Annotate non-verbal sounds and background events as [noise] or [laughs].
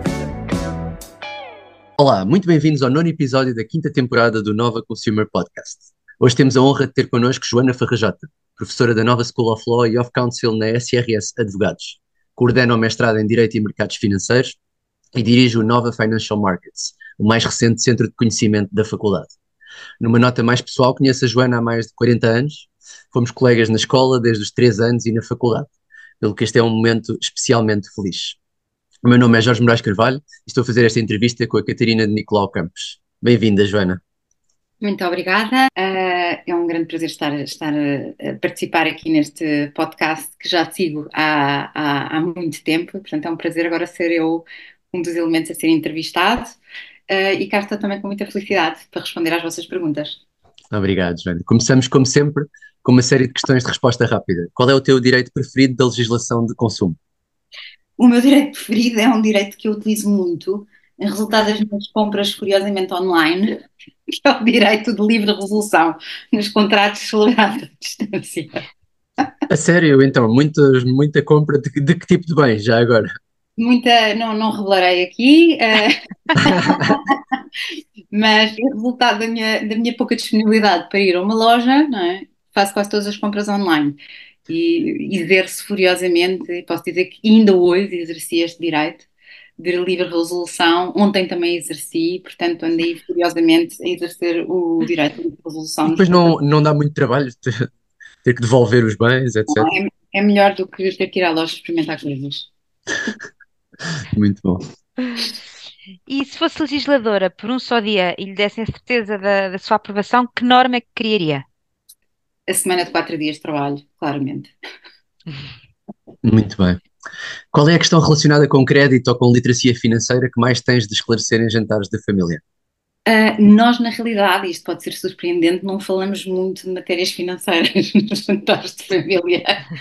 Olá, muito bem-vindos ao nono episódio da quinta temporada do Nova Consumer Podcast. Hoje temos a honra de ter connosco Joana Farrajota, professora da Nova School of Law e of Counsel na SRS Advogados. Coordena o mestrado em Direito e Mercados Financeiros e dirige o Nova Financial Markets, o mais recente centro de conhecimento da faculdade. Numa nota mais pessoal, conheço a Joana há mais de 40 anos, fomos colegas na escola desde os 3 anos e na faculdade, pelo que este é um momento especialmente feliz. O meu nome é Jorge Moraes Carvalho e estou a fazer esta entrevista com a Catarina de Nicolau Campos. Bem-vinda, Joana. Muito obrigada. Uh, é um grande prazer estar, estar a participar aqui neste podcast que já sigo há, há, há muito tempo. Portanto, é um prazer agora ser eu um dos elementos a ser entrevistado. Uh, e cá estou também com muita felicidade para responder às vossas perguntas. Obrigado, Joana. Começamos, como sempre, com uma série de questões de resposta rápida. Qual é o teu direito preferido da legislação de consumo? O meu direito preferido é um direito que eu utilizo muito, em resultado das minhas compras, curiosamente, online, [laughs] que é o direito de livre resolução nos contratos celebrados à distância. A sério, então, muitas, muita compra de, de que tipo de bens, já agora? Muita, não, não revelarei aqui, uh, [laughs] mas é resultado da minha, da minha pouca disponibilidade para ir a uma loja, não é? faço quase todas as compras online e exerço furiosamente, e posso dizer que ainda hoje exerci este direito de livre resolução, ontem também exerci, portanto andei furiosamente a exercer o direito de livre resolução. Depois não, não dá muito trabalho ter, ter que devolver os bens, etc. É, é melhor do que ter que ir à loja experimentar coisas. Muito bom. E se fosse legisladora por um só dia e lhe dessem a certeza da, da sua aprovação, que norma é que criaria? A semana de quatro dias de trabalho, claramente. Muito bem. Qual é a questão relacionada com crédito ou com literacia financeira que mais tens de esclarecer em jantares da família? Uh, nós, na realidade, isto pode ser surpreendente, não falamos muito de matérias financeiras [laughs] nos jantares de família.